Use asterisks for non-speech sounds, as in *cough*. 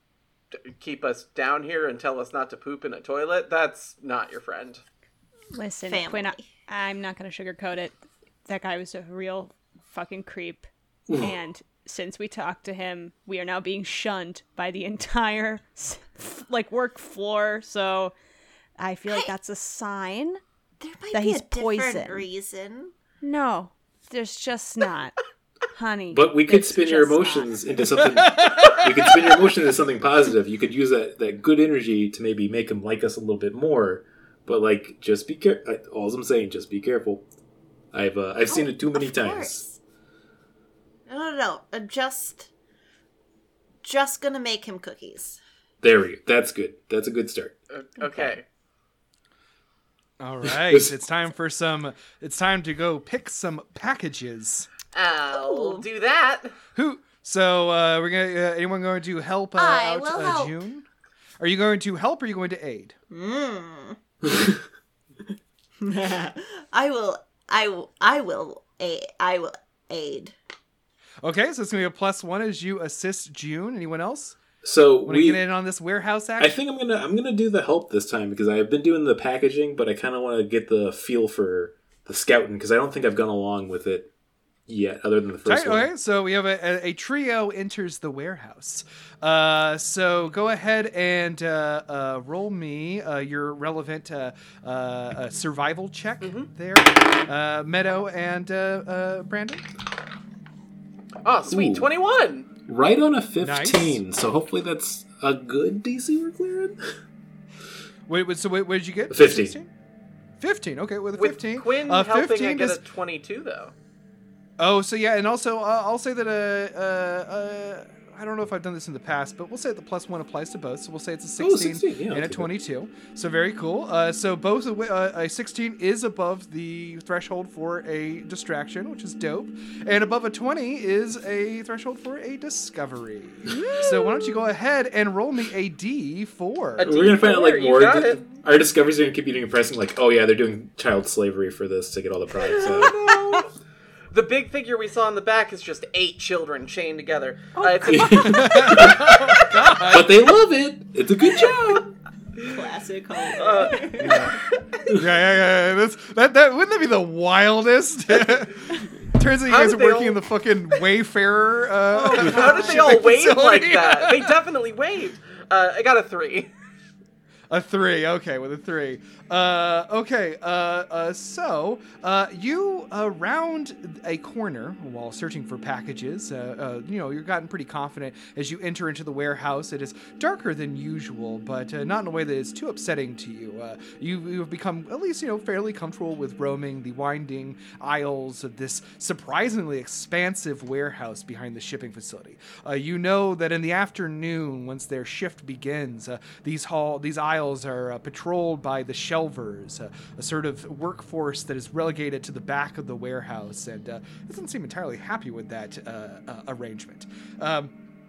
d- keep us down here and tell us not to poop in a toilet, that's not your friend. Listen, Family. Quinn, I, I'm not going to sugarcoat it. That guy was a real fucking creep. and since we talked to him, we are now being shunned by the entire s- *laughs* f- like work floor. So I feel like that's a sign. There might That be he's a different poison. reason. No, there's just not. Honey. But we could it's spin your just not. emotions into something. we could spin your emotion into something positive. You could use that, that good energy to maybe make him like us a little bit more. But like, just be careful. All I'm saying, just be careful. I've uh, I've seen it too many Of times. course. No, no, no. I'm just, just gonna make him cookies. There we go. That's good. That's a good start. Uh, Okay. *laughs* All right, it's time for some. It's time to go pick some packages. I'll Ooh. do that. Who? So uh, we're gonna. Uh, anyone going to help uh, I out will uh, help. June? Are you going to help? or Are you going to aid? Mmm. I will. I will. I will. A, I will aid. Okay, so it's gonna be a plus one as you assist June. Anyone else So want to we. get in on this warehouse I action? think I'm gonna I'm gonna do the help this time because I've been doing the packaging, but I kind of want to get the feel for the scouting because I don't think I've gone along with it yet, other than the All first right, one. okay, so we have a, a, a trio enters the warehouse. Uh, so go ahead and uh, uh, roll me uh, your relevant uh, uh, uh, survival check Mm-hmm. there, uh, Meadow and uh, uh, Brandon. Oh, sweet. Ooh. 21. Right on a 15, so hopefully that's a good DC we're *laughs* clearing. Wait, wait so wait, what did you get? 15. 16? 15, okay, with a With 15. Quinn Uh, helping, I 15 get does- a 22, though. Oh, so yeah, and also uh, I'll say that uh, uh, uh, I don't know if I've done this in the past, but we'll say that the plus one applies to both. So we'll say it's a Oh, sixteen, 16, yeah, I'll and a take it. twenty-two. So very cool. Uh, so both a wi- uh, a sixteen is above the threshold for a distraction, which is dope, and above a twenty is a threshold for a discovery. so why don't you go ahead and roll me a D four? A- We're gonna find out Sure, like you more. got di- it. Our discoveries are gonna keep getting impressing. Like, oh yeah, they're doing child slavery for this to get all *laughs* the products out. The big figure we saw in the back is just eight children chained together. uh, *laughs* it's a but they love it. It's a good job. Classic. yeah, yeah, yeah. yeah. That's, that that wouldn't that be the wildest? *laughs* Turns out you How guys are did working they all- Oh, in the fucking Wayfarer. Uh, How *laughs* did *laughs* they all shipping wave like facility. that? They definitely waved. Uh, I got a three. A three, okay, with a three. Uh, okay, uh, uh, so uh, you uh, round a corner while searching for packages. Uh, uh, you know, you've gotten pretty confident as you enter into the warehouse. It is darker than usual, but uh, not in a way that is too upsetting to you. Uh, you you've become at least you know fairly comfortable with roaming the winding aisles of this surprisingly expansive warehouse behind the shipping facility. Uh, you know that in the afternoon, once their shift begins, uh, these hall these aisles are uh, patrolled by the shelvers, uh, a sort of workforce that is relegated to the back of the warehouse, and uh, doesn't seem entirely happy with that uh, uh, arrangement. Um,